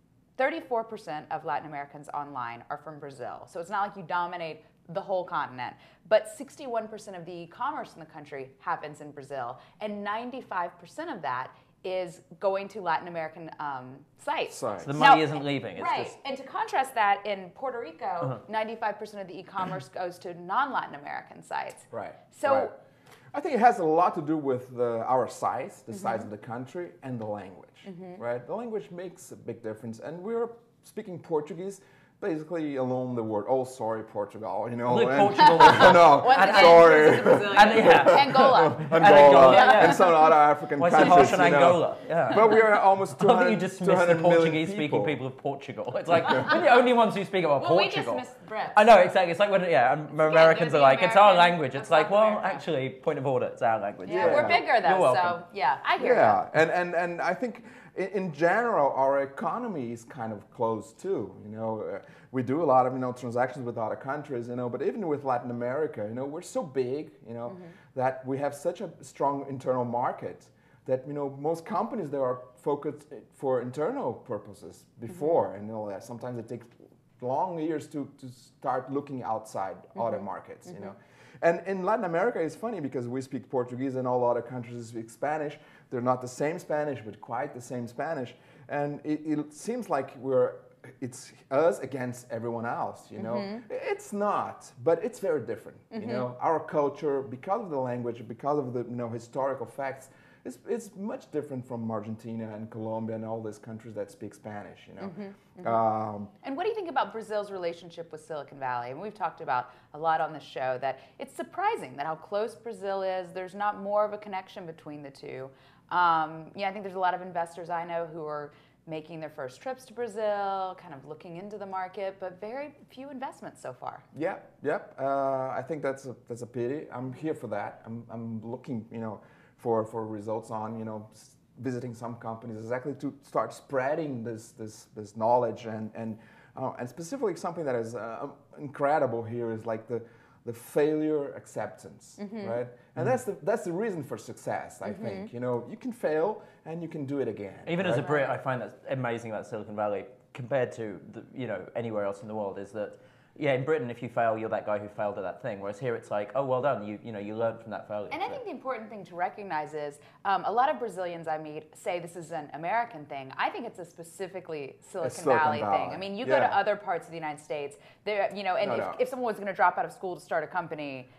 34% of Latin Americans online are from Brazil. So it's not like you dominate the whole continent. But 61% of the e commerce in the country happens in Brazil. And 95% of that is going to Latin American um, sites. So the Now- money isn't leaving. It's right. just And to contrast that, in Puerto Rico, 95% of the e commerce goes to non Latin American sites. Right. So- right. I think it has a lot to do with the, our size, the size Mm-hmm. of the country, and the language. Right. The language makes a big difference, and we're speaking Portuguese. Basically, along the word, oh, sorry, Portugal, you know. Look, and- Portugal. no, And- sorry. here's. And, yeah. Angola. Angola, Angola, yeah. and some other African Why so countries. harsh on you know. Angola? Yeah. But we are almost I love that 200, you dismiss the Portuguese-speaking people. people. of Portugal. It's like we're the only ones who speak about Well, we Portugal. dismiss Brits. I know exactly. It's like when yeah, um, Americans they're are the like, it's our language. It's like, well, America. actually, point of order, it's our language. Yeah, Yeah. we're bigger though, so yeah, I hear Yeah, and, and, and I think in, in general our economy is kind of closed too. You know, uh, we do a lot of you know transactions with other countries. You know, but even with Latin America, you know, we're so big. You know, mm-hmm. that we have such a strong internal market that you know most companies they are focused eh, for internal purposes before, mm-hmm. and you know that sometimes it takes long years to, to start looking outside mm-hmm. other markets. You mm-hmm. know. And in Latin America, it's funny because we speak Portuguese and all other countries speak Spanish. They're not the same Spanish, but quite the same Spanish. And it, it seems like we're it's us against everyone else. You know, mm-hmm. it's not, but it's very different. You know, our culture, because of the language, because of the you know historical facts. It's, it's much different from Argentina and Colombia and all these countries that speak Spanish, you know. Um, And what do you think about Brazil's relationship with Silicon Valley? And we've talked about a lot on the show that it's surprising that how close Brazil is. There's not more of a connection between the two. Um, yeah, I think there's a lot of investors I know who are making their first trips to Brazil, kind of looking into the market, but very few investments so far. Yeah, yep. Uh, I think that's a, that's a pity. I'm here for that. I'm, I'm looking, you know, for, for results on, you know, visiting some companies exactly to start spreading this this, this knowledge and and uh, and specifically something that is uh, incredible here is like the the failure acceptance, right? And that's the that's the reason for success. I think you know you can fail and you can do it again. Even as a? Brit, I find that amazing about Silicon Valley compared to the, you know anywhere else in the world is that yeah in Britain if you fail you're that guy who failed at that thing whereas here it's like oh well done you you know you learned from that failure. And I think the important thing to recognize is um, a lot of Brazilians I meet say this is an American thing. I think it's a specifically Silicon, Silicon Valley, thing. I mean, you go to other parts of the United States, there, you know, and No, if, no. if someone was going to drop out of school to start a company,